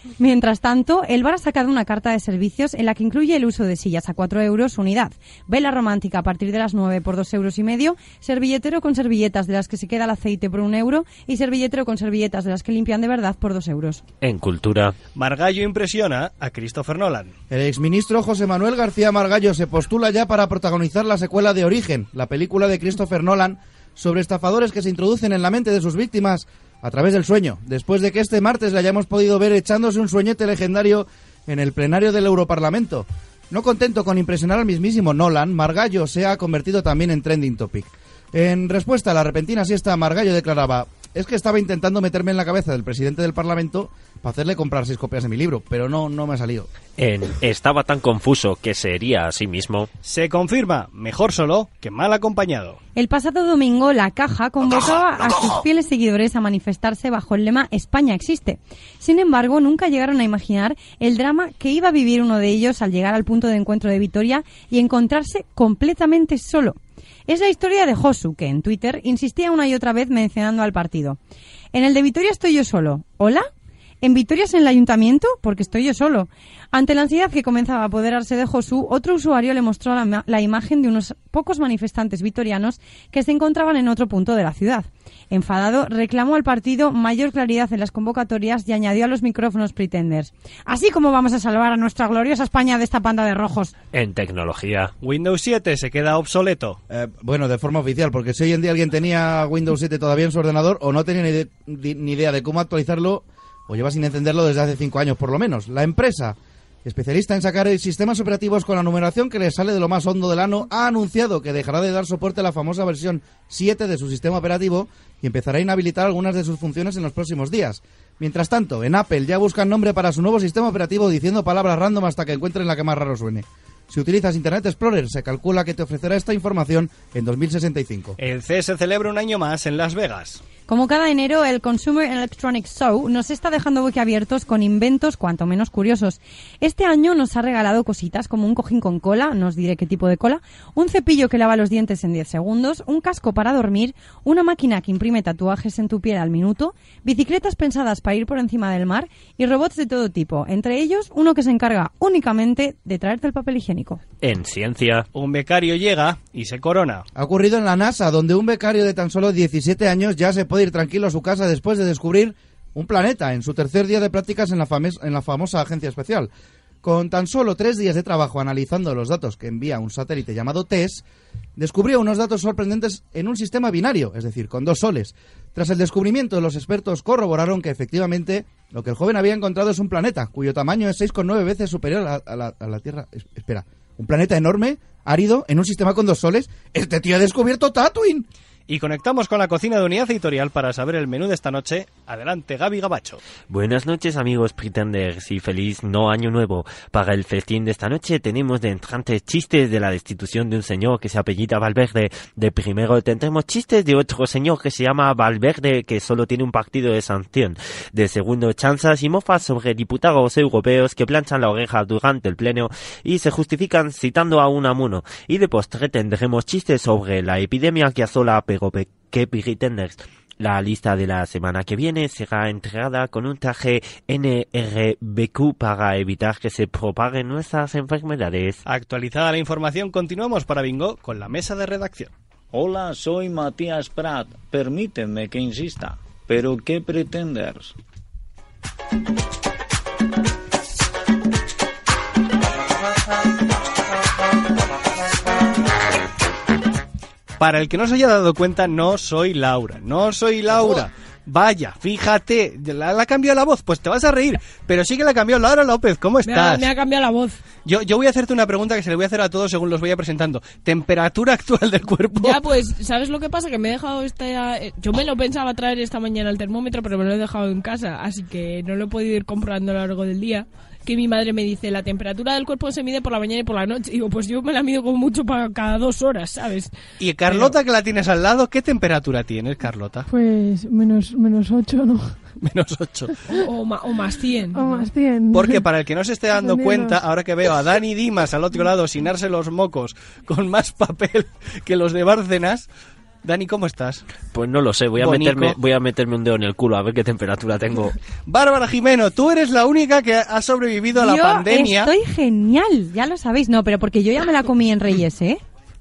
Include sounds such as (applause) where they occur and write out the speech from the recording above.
Mientras tanto, el bar ha sacado una carta de servicios en la que incluye el uso de sillas a 4 euros unidad, vela romántica a partir de las 9 por 2 euros y medio, servilletero con servilletas de las que se queda el aceite por un euro y servilletero con servilletas de las que limpian de verdad por 2 euros. En Cultura. Margallo impresiona a Christopher Nolan. El exministro José Manuel García Margallo se postula ya para protagonizar la secuela de Origen, la película de Christopher Nolan sobre estafadores que se introducen en la mente de sus víctimas a través del sueño, después de que este martes le hayamos podido ver echándose un sueñete legendario en el plenario del Europarlamento. No contento con impresionar al mismísimo Nolan, Margallo se ha convertido también en trending topic. En respuesta a la repentina siesta, Margallo declaraba, es que estaba intentando meterme en la cabeza del presidente del Parlamento para hacerle comprar seis copias de mi libro, pero no, no me ha salido. En Estaba tan confuso que sería a sí mismo. Se confirma, mejor solo que mal acompañado. El pasado domingo, La Caja convocaba a sus fieles seguidores a manifestarse bajo el lema España existe. Sin embargo, nunca llegaron a imaginar el drama que iba a vivir uno de ellos al llegar al punto de encuentro de Vitoria y encontrarse completamente solo. Es la historia de Josu, que en Twitter insistía una y otra vez mencionando al partido. En el de Vitoria estoy yo solo. ¿Hola? En Vitorias en el ayuntamiento, porque estoy yo solo. Ante la ansiedad que comenzaba a apoderarse de Josu, otro usuario le mostró la, ma- la imagen de unos pocos manifestantes vitorianos que se encontraban en otro punto de la ciudad. Enfadado, reclamó al partido mayor claridad en las convocatorias y añadió a los micrófonos pretenders. Así como vamos a salvar a nuestra gloriosa España de esta panda de rojos. En Tecnología. Windows 7 se queda obsoleto. Eh, bueno, de forma oficial, porque si hoy en día alguien tenía Windows 7 todavía en su ordenador o no tenía ni, de- di- ni idea de cómo actualizarlo o lleva sin encenderlo desde hace cinco años por lo menos. La empresa, especialista en sacar eh, sistemas operativos con la numeración que le sale de lo más hondo del ano, ha anunciado que dejará de dar soporte a la famosa versión 7 de su sistema operativo y empezará a inhabilitar algunas de sus funciones en los próximos días. Mientras tanto, en Apple ya buscan nombre para su nuevo sistema operativo diciendo palabras random hasta que encuentren la que más raro suene. Si utilizas Internet Explorer, se calcula que te ofrecerá esta información en 2065. El CES se celebra un año más en Las Vegas. Como cada enero, el Consumer Electronics Show nos está dejando boquiabiertos con inventos cuanto menos curiosos. Este año nos ha regalado cositas como un cojín con cola, no os diré qué tipo de cola, un cepillo que lava los dientes en 10 segundos, un casco para dormir, una máquina que imprime tatuajes en tu piel al minuto, bicicletas pensadas para ir por encima del mar y robots de todo tipo, entre ellos uno que se encarga únicamente de traerte el papel higiénico. En ciencia. Un becario llega y se corona. Ha ocurrido en la NASA, donde un becario de tan solo 17 años ya se puede ir tranquilo a su casa después de descubrir un planeta en su tercer día de prácticas en la, fames- en la famosa agencia espacial. Con tan solo tres días de trabajo analizando los datos que envía un satélite llamado TESS, descubrió unos datos sorprendentes en un sistema binario, es decir, con dos soles. Tras el descubrimiento, los expertos corroboraron que efectivamente lo que el joven había encontrado es un planeta, cuyo tamaño es 6,9 veces superior a, a la, a la Tierra. Es- espera, un planeta enorme, árido, en un sistema con dos soles. Este tío ha descubierto Tatooine. Y conectamos con la cocina de unidad editorial para saber el menú de esta noche. Adelante, Gaby Gabacho. Buenas noches amigos pretenders y feliz no año nuevo. Para el festín de esta noche tenemos de entrantes chistes de la destitución de un señor que se apellida Valverde. De primero tendremos chistes de otro señor que se llama Valverde que solo tiene un partido de sanción. De segundo chanzas y mofas sobre diputados europeos que planchan la oreja durante el pleno y se justifican citando a un amuno. Y de postre tendremos chistes sobre la epidemia que asola pero pe- que pretenders. La lista de la semana que viene será entregada con un traje NRBQ para evitar que se propaguen nuestras enfermedades. Actualizada la información, continuamos para Bingo con la mesa de redacción. Hola, soy Matías Prat. Permíteme que insista. ¿Pero qué pretenders? Para el que no se haya dado cuenta, no soy Laura. No soy Laura. Vaya, fíjate, la, la ha cambiado la voz, pues te vas a reír. Pero sí que la ha cambiado Laura López, ¿cómo Me ha, estás? me ha cambiado la voz. Yo, yo voy a hacerte una pregunta que se le voy a hacer a todos según los voy a presentando. Temperatura actual del cuerpo. Ya, pues, ¿sabes lo que pasa? Que me he dejado este... Yo me lo pensaba traer esta mañana al termómetro, pero me lo he dejado en casa, así que no lo he podido ir comprobando a lo largo del día. Que mi madre me dice, la temperatura del cuerpo se mide por la mañana y por la noche. Y digo, pues yo me la mido como mucho para cada dos horas, ¿sabes? Y Carlota, que la tienes al lado, ¿qué temperatura tienes, Carlota? (laughs) Pues menos, menos 8, ¿no? Menos 8. O, ma- o más 100. O más (laughs) 100. (laughs) Porque para el que no se esté dando Menos. cuenta, ahora que veo a Dani Dimas al otro lado sinarse los mocos con más papel que los de Bárcenas, Dani, ¿cómo estás? Pues no lo sé, voy a, Bonico. meterme, voy a meterme un dedo en el culo a ver qué (laughs) temperatura tengo. Bárbara Jimeno, tú eres la única que ha sobrevivido a la yo pandemia. estoy genial, ya lo sabéis. No, pero porque yo ya me la comí en Reyes, ¿eh?